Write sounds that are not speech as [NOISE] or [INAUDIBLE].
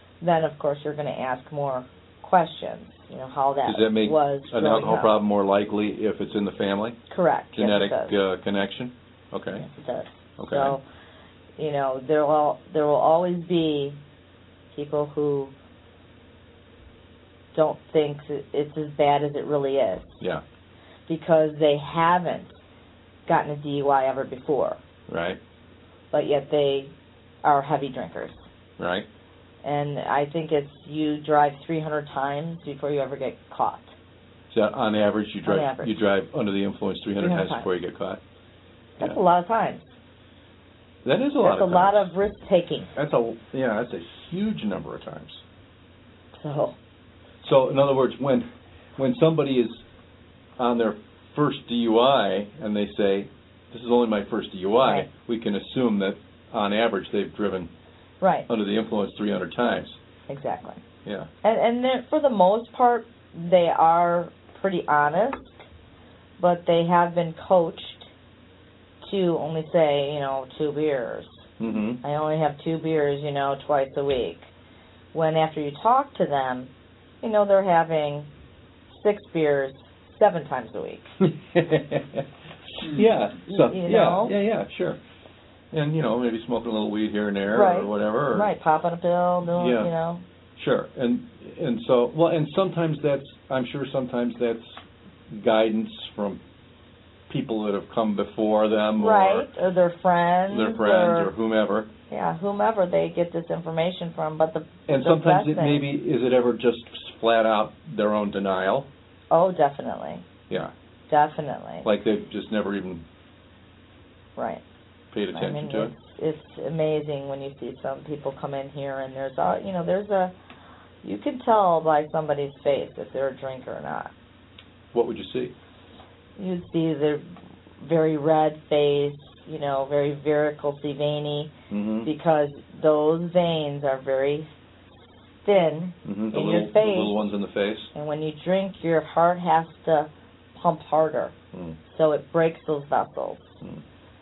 then of course you're going to ask more questions. You know how that, Does that make was An growing alcohol up. problem more likely if it's in the family, Correct. genetic Yes, it does. uh, connection. Okay. Yes, it does. Okay. So, you know, there will there will always be people who don't think that it's as bad as it really is yeah. because they haven't gotten a DUI ever before, Right. but yet they are heavy drinkers. Right. And I think it's you drive 300 times before you ever get caught. So on average, you On drive average. you drive under the influence 300 300 times times. before you get caught. That's Yeah. a lot of times. That is a lot. That's a of lot times. of risk taking. That's a yeah. That's a huge number of times. So, So in other words, when when somebody is on their first DUI and they say, "This is only my first DUI," Right. we can assume that on average they've driven right, under the influence 300 times. exactly. Yeah. And and then for the most part, they are pretty honest, but they have been coached to only say, you know, two beers. Mm-hmm. I only have two beers, you know, twice a week. When after you talk to them, you know they're having six beers seven times a week. [LAUGHS] yeah. So You yeah, know? yeah, yeah, sure. And you know, maybe smoking a little weed here and there Right. or whatever. or- Right, popping a pill, doing, Yeah. you know, Sure, and and so well, and sometimes that's I'm sure sometimes that's guidance from people that have come before them right, or their friends, or their friends or, whomever. yeah, whomever they get this information from. But the And The sometimes it best thing- maybe is it ever just flat out their own denial. oh, definitely, Yeah, definitely, like they've just never even right. paid I attention mean, to it. it's, it's amazing when you see some people come in here and there's a, you know, there's a, you can tell by somebody's face if they're a drinker or not. What would you see? You'd see their very red face, you know, very varicosely veiny, Mm-hmm. because those veins are very thin, mm-hmm. The in little your face. the little ones in the face. and when you drink, your heart has to pump harder, Mm. so it breaks those vessels. Mm.